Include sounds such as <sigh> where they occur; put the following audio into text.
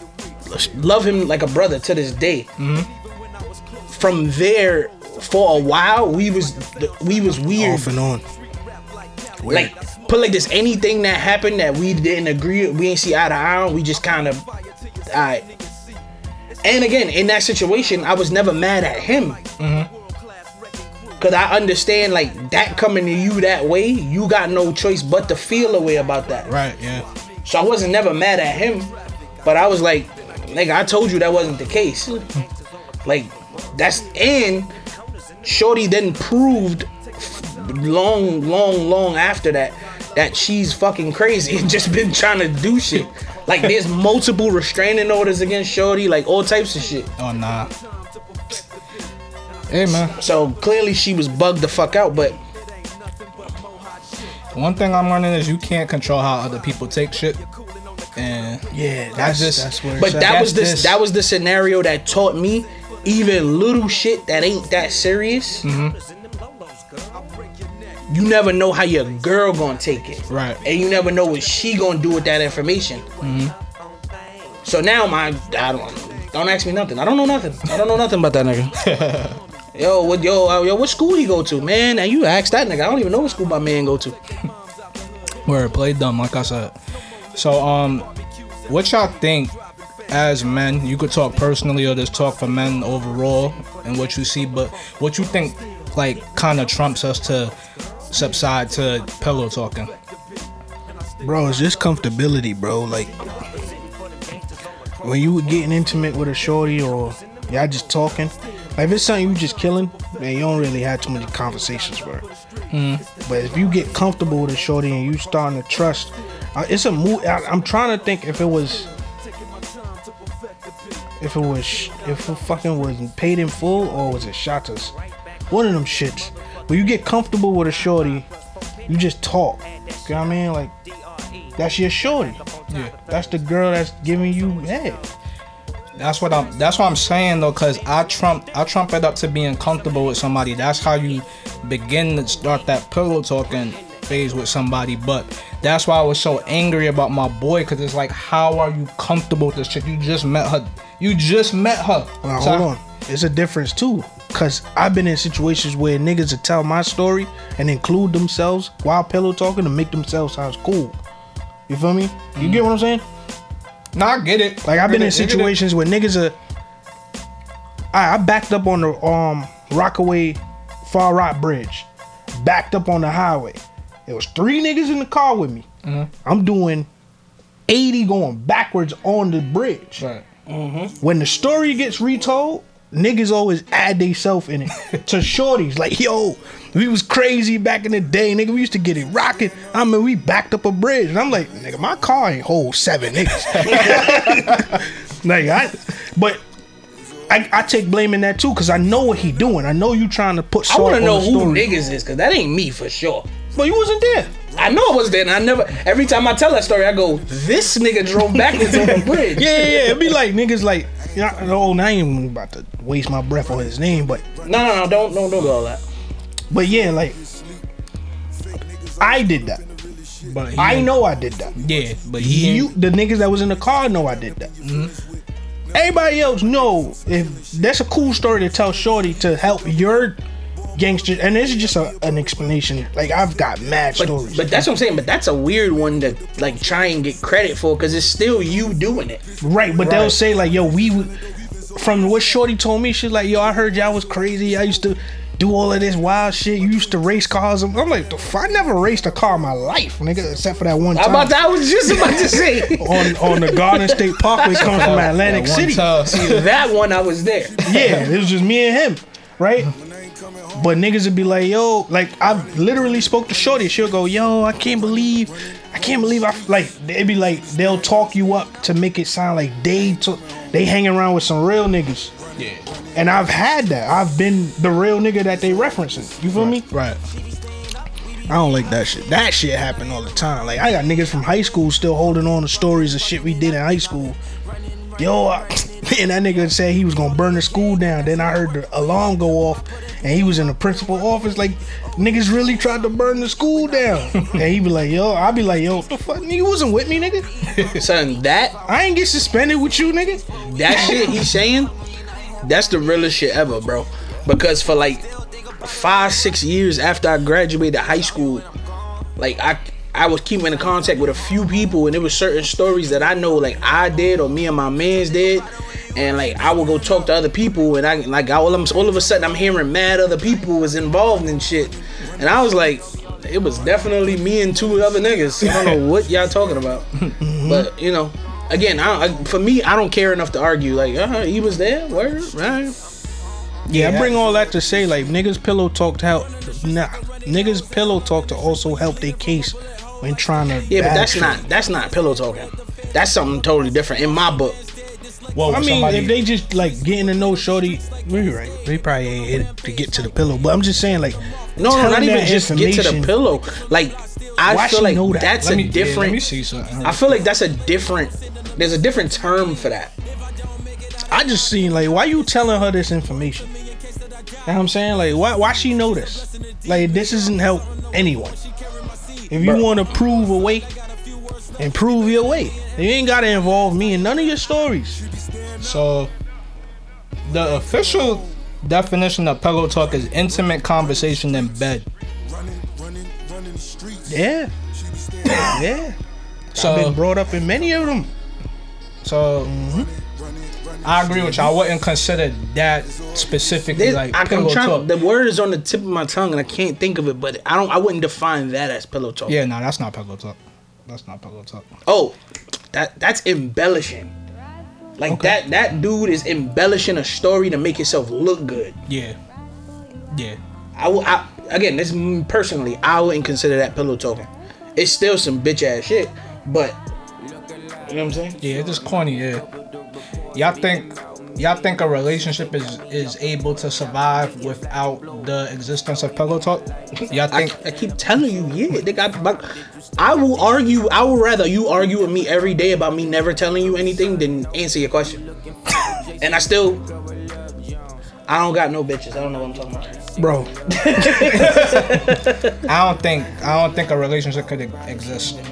love him like a brother to this day. Mm-hmm. From there, for a while, we was we was weird. off and on. Like put like this, anything that happened that we didn't agree, we ain't see eye to eye on, we just kind of, alright. And again, in that situation, I was never mad at him. Mhm. Cause I understand like that coming to you that way, you got no choice but to feel a way about that. Right. Yeah. So I wasn't never mad at him, but I was like, nigga, I told you that wasn't the case. Like, that's and Shorty then proved long, long, long after that that she's fucking crazy and <laughs> just been trying to do shit. Like, there's multiple restraining orders against Shorty, like all types of shit. Oh nah. Hey man. So clearly she was bugged the fuck out, but One thing I'm learning is you can't control how other people take shit. And Yeah, I that's just- that's where. but that was this. that was the scenario that taught me even little shit that ain't that serious. You never know how your girl gonna take it, Right. And you never know what she gonna do with that information. So now my I don't don't ask me nothing. I don't know nothing. I don't know nothing about that nigga. <laughs> yo, what yo uh, yo what school he go to, man? And you ask that nigga. I don't even know what school my man go to. where it played dumb, like I said. So um, what y'all think as men? You could talk personally or just talk for men overall and what you see, but what you think like kind of trumps us to subside to pillow talking. bro, it's just comfortability, bro. Like when you were getting intimate with a shorty or y'all just talking. Like if it's something you just killing, man, you don't really have too many conversations, bro. But if you get comfortable with a shorty and you starting to trust, uh, it's a move. I, I'm trying to think if it was, if it was, if it fucking was paid in full or was it Shottas? One of them shits. When you get comfortable with a shorty, you just talk. You know what I mean? Like that's your shorty. Yeah. That's the girl that's giving you head. That's what I'm. That's what I'm saying though, cause I trump. I trump it up to being comfortable with somebody. That's how you begin to start that pillow talking phase with somebody. But that's why I was so angry about my boy, cause it's like, how are you comfortable with this chick? You just met her. You just met her. Now, So hold on. It's a difference too. Cause I've been in situations where niggas will tell my story and include themselves while pillow talking to make themselves sound cool. You feel me? You get what I'm saying? No, I get it. Like I've been in it, it. situations where niggas are I, I backed up on the um Rockaway Far Rock Bridge, backed up on the highway. There was three niggas in the car with me. I'm doing 80 going backwards on the bridge. Right. Mm-hmm. When the story gets retold, niggas always add they self in it <laughs> to shorties. Like, yo, we was crazy back in the day, nigga. We used to get it rocking. I mean, we backed up a bridge. And I'm like, nigga, my car ain't hold seven niggas. <laughs> like, I, but I, I take blame in that too, because I know what he doing. I know you trying to put I want to know who story. niggas is, cause that ain't me for sure. But you wasn't there. I know I was there, and I never. Every time I tell that story, I go, "This nigga drove backwards on the <laughs> bridge." Yeah, yeah, yeah. It'd be like niggas like, oh, now I ain't even about to waste my breath on his name, but No, no, no, don't, don't, don't do all that. but yeah, like I did that. But I know I did that. Yeah, but he You, the niggas that was in the car, know I did that. Mm-hmm. Everybody else know if that's a cool story to tell Shorty to help your gangster, and this is just a, an explanation. Like I've got mad But, stories. but that's what I'm saying. But that's a weird one to like try and get credit for, cause it's still you doing it. Right, but they'll say like, "Yo, we," from what Shorty told me, she's like, "Yo, I heard y'all was crazy. I used to do all of this wild shit. You used to race cars." I'm like, "The f- I never raced a car in my life, nigga, except for that one How time about that? I was just about to say <laughs> on on the Garden State Parkway coming from Atlantic that City." time- that one. I was there. Yeah, it was just me and him, right? <laughs> But niggas would be like, yo, like I literally spoke to Shorty. She'll go, yo, I can't believe, I can't believe I like. They'd be like, they'll talk you up to make it sound like they took, they hang around with some real niggas. Yeah. And I've had that. I've been the real nigga that they referencing. You feel me? Right. I don't like that shit. That shit happen all the time. Like I got niggas from high school still holding on to stories of shit we did in high school. Yo, I, <laughs> and that nigga said he was gonna burn the school down. Then I heard the alarm go off, and he was in the principal office. Like niggas really tried to burn the school down. <laughs> and he be like, yo, I be like, yo, what the fuck, nigga wasn't with me, nigga. <laughs> Son, that I ain't get suspended with you, nigga. that shit he's saying, that's the realest shit ever, bro. Because for like five, six years after I graduated high school, like I I was keeping in contact with a few people and there was certain stories that I know like I did or me and my mans did. And like I would go talk to other people and I like all of, all of a sudden I'm hearing mad other people was involved in shit. And I was like, it was definitely me and two other niggas. I don't know what y'all talking about. <laughs> But you know, again, I, I, for me, I don't care enough to argue. Like, uh, huh, he was there, word, right? Yeah, I bring all that to say like niggas pillow talk to help. Nah, niggas pillow talk to also help their case when trying to. Yeah, but that's shit. not that's not pillow talking. That's something totally different in my book. Well, I mean, somebody, if they just like getting to know Shorty, you're right. They probably ain't hit to get to the pillow. But I'm just saying, like, No, no, not even just get to the pillow. Like, I Why feel like that? that's let a me, yeah, different. let me see something. I feel like that's a different. There's a different term for that. I just seen like, why you telling her this information? You know what I'm saying? Like, why why she know this? Like, this doesn't help anyone. If you want to prove a way, and prove your way, you ain't gotta involve me in none of your stories. So, the official definition of pillow talk is intimate conversation in bed. Yeah, yeah. So, I've been brought up in many of them. so mm-hmm. I agree with you. I wouldn't consider that specifically There's- like I, pillow am trying. talk. The word is on the tip of my tongue, and I can't think of it. But I don't. I wouldn't define that as pillow talk. yeah, no, that's not pillow talk. That's not pillow talk. Oh, that that's embellishing. Like that that dude is embellishing a story to make himself look good. Yeah, yeah. I will. I, again, this personally. I wouldn't consider that pillow talking. It's still some bitch ass shit, but you know what I'm saying. Yeah, it's just corny. Yeah, y'all think y'all think a relationship is is able to survive without the existence of pillow talk? Y'all I, think? I keep telling you, yeah, they got. I will argue. I would rather you argue with me every day about me never telling you anything than answer your question. <laughs> and I still, I don't got no bitches. I don't know what I'm talking about. Bro, <laughs> I don't think I don't think a relationship could exist.